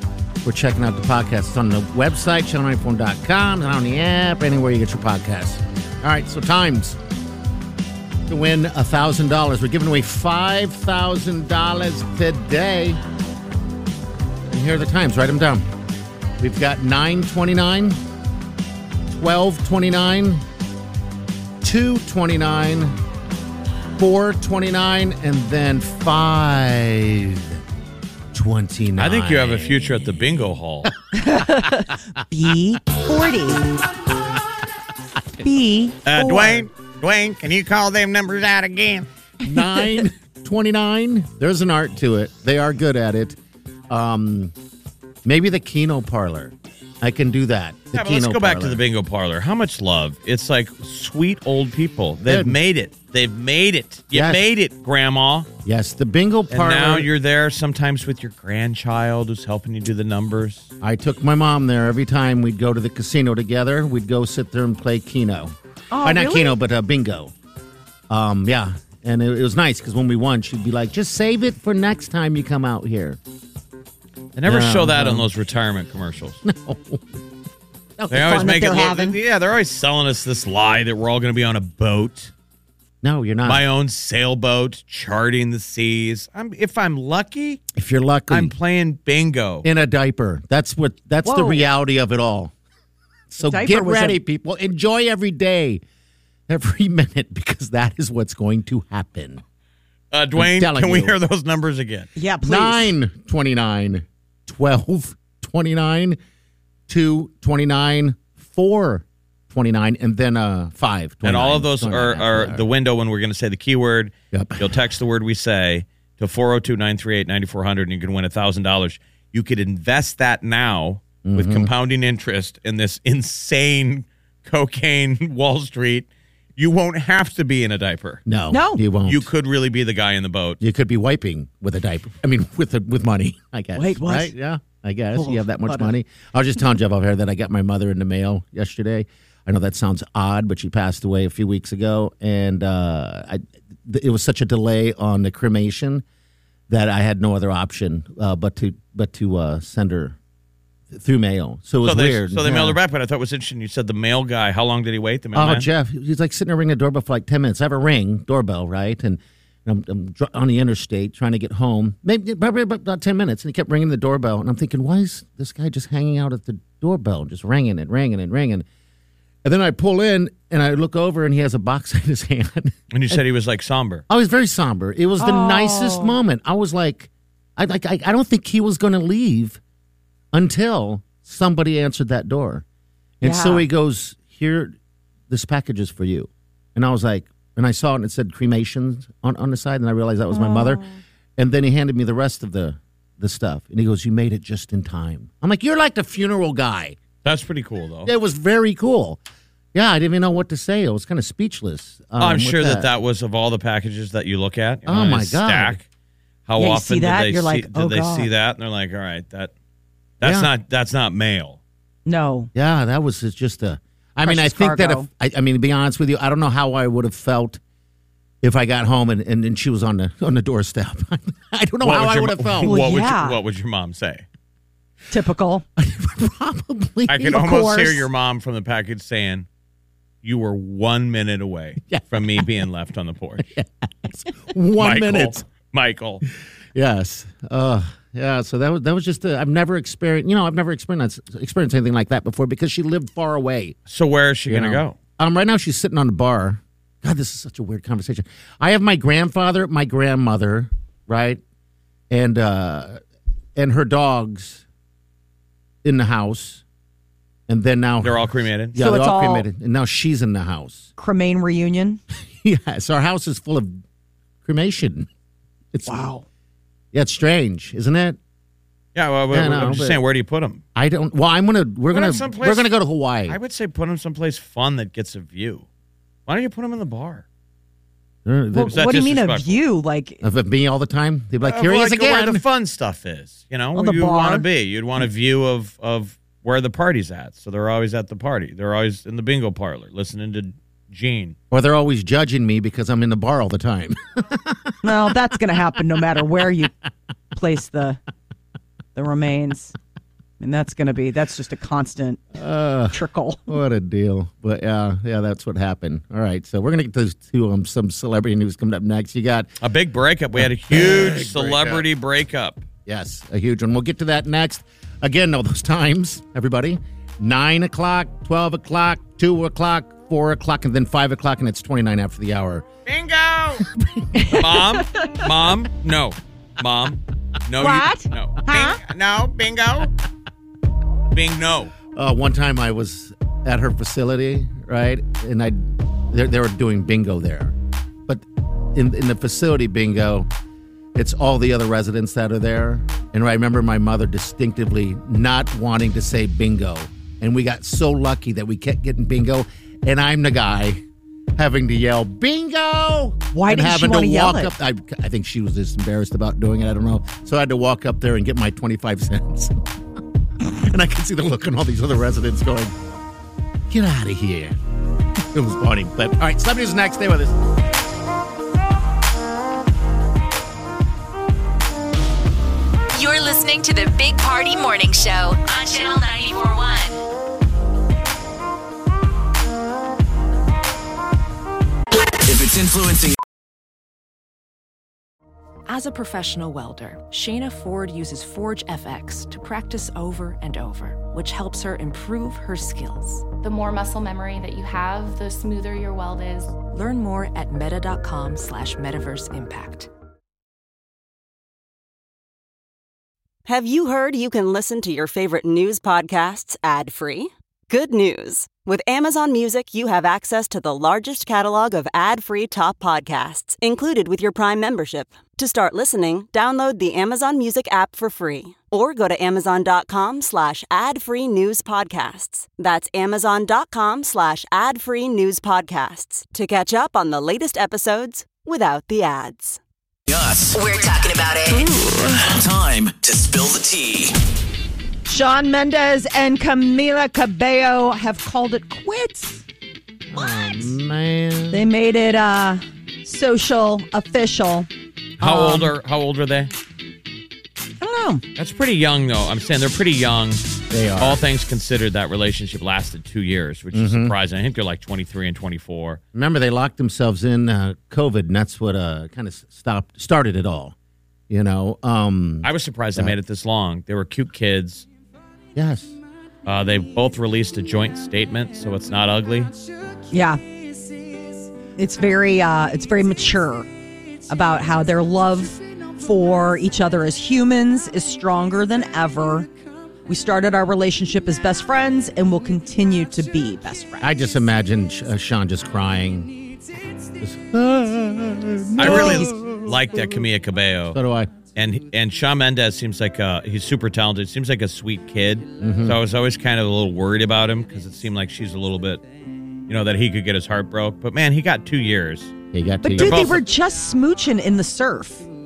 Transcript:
for checking out the podcast. It's on the website, channel94.com, and on the app, anywhere you get your podcasts. All right, so times to win $1,000. We're giving away $5,000 today. And here are the times. Write them down. We've got 929, 1229, 229, 429, and then 529. I think you have a future at the bingo hall. B forty. B. Uh, four. Dwayne, Dwayne, can you call them numbers out again? 929. There's an art to it. They are good at it. Um, maybe the Kino parlor. I can do that. The Yeah, but let's Kino go back to parlor. the bingo parlor. How much love? It's like sweet old people. They've Good. made it. They've made it. You Yes. made it, Grandma. Yes, the bingo And parlor. now you're there sometimes with your grandchild who's helping you do the numbers. I took my mom there every time we'd go to the casino together. We'd go sit there and play Keno. Oh, Uh, not really? Keno, but uh, bingo. Um, yeah. And it, it was nice because when we won, she'd be like, just save it for next time you come out here. They never Yeah, show that on um, those retirement commercials. The They always Oh, fun that make it they're look. having. Yeah, they're always selling us this lie that we're all going to be on a boat, No, you're not. my own sailboat, charting the seas. I'm, if I'm lucky, if you're lucky. I'm playing bingo. in a diaper. That's what that's the Whoa. reality of it all. So diaper get was a- ready, people. Enjoy every day, every minute, because that is what's going to happen. Uh, Dwayne, telling can we you. hear those numbers again? Yeah, please. Nine twenty nine, twelve twenty nine, two twenty nine, four twenty nine, 9, 29, 12, 29, 4, 29, and then uh, 5. And all 29, of those are, 29, are yeah. the window when we're going to say the keyword. Yep. You'll text the word we say to 402 938 9400 and you can win $1,000. You could invest that now Mm-hmm. with compounding interest in this insane cocaine Wall Street. You won't have to be in a diaper. No, No. you won't. You, You could really be the guy in the boat. could be wiping with a diaper. I mean, with a, with money. I guess. Wait, what? Right? Yeah, I guess Oh, you have that much what a- money. I was just telling Jeff off here that I got my mother in the mail yesterday. I know that sounds odd, but she passed away a few weeks ago, and uh, I, th- it was such a delay on the cremation that I had no other option uh, but to but to uh, send her th- through mail. So it was So they, weird. so they Yeah. mailed her back, but I thought it was interesting. You said the mail guy. How long did he wait? The mail Oh, Jeff, he's like sitting there ringing the doorbell for like 10 minutes. I have a ring, doorbell, right? And I'm, I'm dr- on the interstate trying to get home, maybe probably about about 10 minutes. And he kept ringing the doorbell. And I'm thinking, why is this guy just hanging out at the doorbell, just ringing and ringing and ringing? And then I pull in and I look over and he has a box in his hand. and you said he was like somber. I was very somber. It was the nicest moment. I was like, I like, I, I don't think he was going to leave until somebody answered that door, and so Yeah. he goes, "Here, this package is for you." And I was like, and I saw it and it said cremations on on the side, and I realized that was my mother. And then he handed me the rest of the the stuff, and he goes, "You made it just in time." I'm like, "You're like the funeral guy." That's pretty cool, though. It was very cool. Yeah, I didn't even know what to say. I was kind of speechless. um, Oh, I'm with sure that. that was of all the packages that you look at. you Oh, in my a God. Stack, how Yeah, you often see that, do they you're see, like, do oh, they see God. that? And they're like, all right, that that's Yeah. not that's not mail. No. Yeah, that was just- just a. I mean, I Precious think cargo. that if I, I mean, to be honest with you, I don't know how I would have felt if I got home and, and, and she was on the on the doorstep. I don't know Oh, how I your would mo- have felt. What Well, would yeah. your, what would your mom say? Typical. Probably. I could Of almost hear course. your mom from the package saying, "You were one minute away Yeah. from me being left on the porch." one Michael, minute. Michael. Yes. Uh, yeah. So that was that was just. i I've never experienced. You know, I've never experienced experienced anything like that before because she lived far away. So where is she you going to know. go? Um, right now she's sitting on a bar. God, this is such a weird conversation. I have my grandfather, my grandmother, right, and uh, and her dogs in the house, and then now They're all cremated. yeah, So they're it's all all- cremated, and now she's in the house. Cremain reunion. yes, our house is full of cremation. It's wow. Yeah, it's strange, isn't it? Yeah, well, Yeah, I'm no, just but- saying, where do you put them? I don't. Well, I'm gonna. We're What gonna. if someplace- We're gonna go to Hawaii. I would say put them someplace fun that gets a view. Why don't you put them in the bar? They're- they're- Well, that what do you mean a disrespectful? view? Like, Uh, of me all the time. They'd be like, Uh, "Here well, he is like again." Mm. Where the fun stuff is, you Oh, know, where the you bar. want to be. You'd want a view of of where the party's at. So they're always at the party. They're always in the bingo parlor listening to Gene. Or they're always judging me because I'm in the bar all the time. well, that's going to happen no matter where you place the the remains. And that's going to be that's just a constant Uh. trickle. what a deal. But yeah, yeah, that's what happened. All right. So we're going to get those two um some celebrity news coming up next. You got A big breakup. We had a huge celebrity breakup. yes, a huge one. We'll get to that next. Again, all those times, everybody. Nine o'clock, twelve o'clock, two o'clock, four o'clock, and then five o'clock, and it's twenty nine after the hour. Bingo. mom, mom, no, mom, no. you- What? no. Huh? Bing- no. Bingo. Bing. No. Uh, one time I was at her facility, right, and I they, they were doing bingo there, but in in the facility bingo, it's all the other residents that are there, and I remember my mother distinctively not wanting to say bingo, and we got so lucky that we kept getting bingo, and I'm the guy having to yell bingo. Why and didn't she having wanna yell walk it? up? I, I think she was just embarrassed about doing it. I don't know, so I had to walk up there and get my twenty five cents. And I could see the look on all these other residents going, get out of here. It was funny. But all right, celebrities next. Stay with us. You're listening to the Big Party Morning Show on Channel 941. If it's influencing As a professional welder, Shayna Ford uses Forge FX to practice over and over, which helps her improve her skills. The more muscle memory that you have, the smoother your weld is. Learn more at meta.com slash metaverse impact. Have you heard you can listen to your favorite news podcasts ad free? Good news. With Amazon Music, you have access to the largest catalog of ad-free top podcasts included with your Prime membership. To start listening, download the Amazon Music app for free or go to amazon.com slash ad-free news podcasts. That's amazon.com slash ad-free news podcasts to catch up on the latest episodes without the ads. Us. We're talking about it. Time to spill the tea. Sean Mendez and Camila Cabello have called it quits. Oh, man. They made it uh social official. How Um, old are How old are they? I don't know. That's pretty young, though. I'm saying they're pretty young. They are. All things considered, that relationship lasted two years, which Mm-hmm. is surprising. I think they're like 23 and 24. Remember, they locked themselves in uh, COVID, and that's what uh, kind of stopped, started it all. You know, um, I was surprised they made it this long. They were cute kids. yes, Uh, they both released a joint statement, so it's not ugly. Yeah. It's very uh it's very mature about how their love for each other as humans is stronger than ever. We started our relationship as best friends and will continue to be best friends. I just imagine Sh- uh, Sean just crying. Just, "Ah, I really like that Camilla Cabello. so do I. and and Shawn Mendes seems like a, he's super talented. Seems like a sweet kid. Mm-hmm. So I was always kind of a little worried about him because it seemed like she's a little bit, you know, that he could get his heart broke. But man, he got two years. You got But to- dude, they both- were just smooching in the surf.